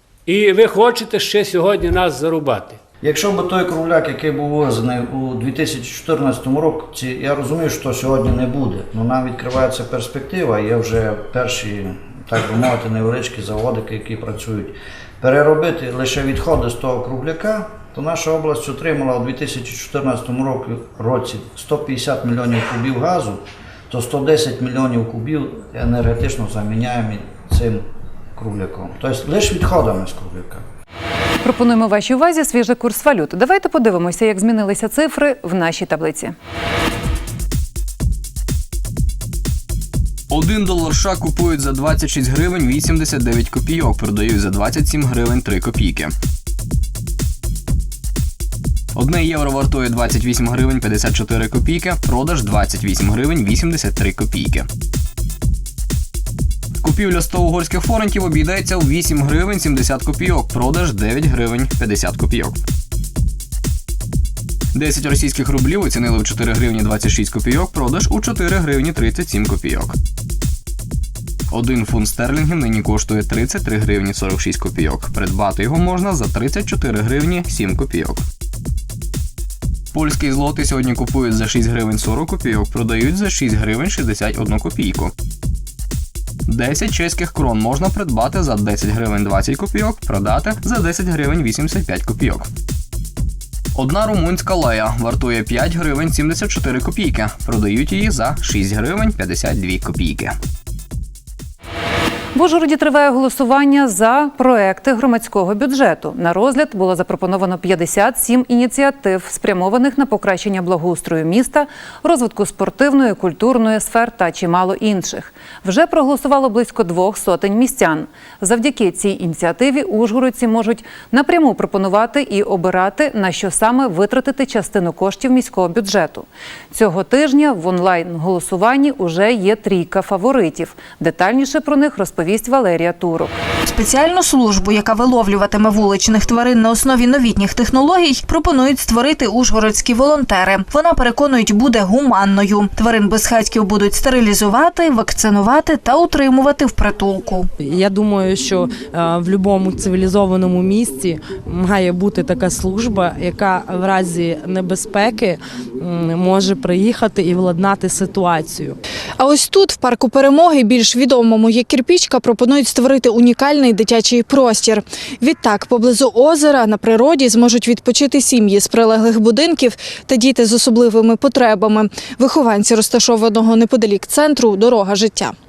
І ви хочете ще сьогодні нас зарубати. Якщо б той кругляк, який був вивезений у 2014 році, я розумію, що сьогодні не буде. Ну нам відкривається перспектива, є вже перші, так би мовити, невеличкі заводики, які працюють. Переробити лише відходи з того кругляка, то наша область отримала у 2014 року- році 150 мільйонів кубів газу, то 110 мільйонів кубів енергетично заміняємо цим кругляком. Тобто лише відходами з кругляка. Пропонуємо вашій увазі свіжий курс валют. Давайте подивимося, як змінилися цифри в нашій таблиці. Один долар США купують за 26 гривень 89 копійок, продають за 27 гривень 3 копійки. Одне євро вартує 28 гривень 54 копійки, продаж 28 гривень 83 копійки. Купівля 100 угорських форентів обійдеться у 8 гривень 70 копійок, продаж 9 гривень 50 копійок. 10 російських рублів оцінили в 4 гривні 26 копійок, продаж у 4 гривні 37 копійок. Один фунт стерлінгів нині коштує 33 гривні 46 копійок. Придбати його можна за 34 гривні 7 копійок. Польський злотий сьогодні купують за 6 гривень 40 копійок, продають за 6 гривень 61 копійку. 10 чеських крон можна придбати за 10 гривень 20 копійок, продати за 10 гривень 85 копійок. Одна румунська лея вартує 5 гривень 74 копійки. Продають її за 6 гривень 52 копійки. В Ужгороді триває голосування за проекти громадського бюджету. На розгляд було запропоновано 57 ініціатив, спрямованих на покращення благоустрою міста, розвитку спортивної, культурної сфер та чимало інших. Вже проголосувало близько двох сотень містян. Завдяки цій ініціативі ужгородці можуть напряму пропонувати і обирати, на що саме витратити частину коштів міського бюджету. Цього тижня в онлайн-голосуванні уже є трійка фаворитів. Детальніше про них розповість Валерія Турок. Спеціальну службу, яка виловлюватиме вуличних тварин на основі новітніх технологій, пропонують створити ужгородські волонтери. Вона переконують, буде гуманною. Тварин безхатьків будуть стерилізувати, вакцинувати та утримувати в притулку. Я думаю, що е, в будь-якому цивілізованому місті має бути така служба, яка в разі небезпеки може приїхати і владнати ситуацію. А ось тут, в парку перемоги, більш відомому як Кірпічка, пропонують створити унікальний дитячий простір. Відтак, поблизу озера на природі зможуть відпочити сім'ї з прилеглих будинків та діти з особливими потребами. Вихованці розташованого неподалік центру Дорога життя.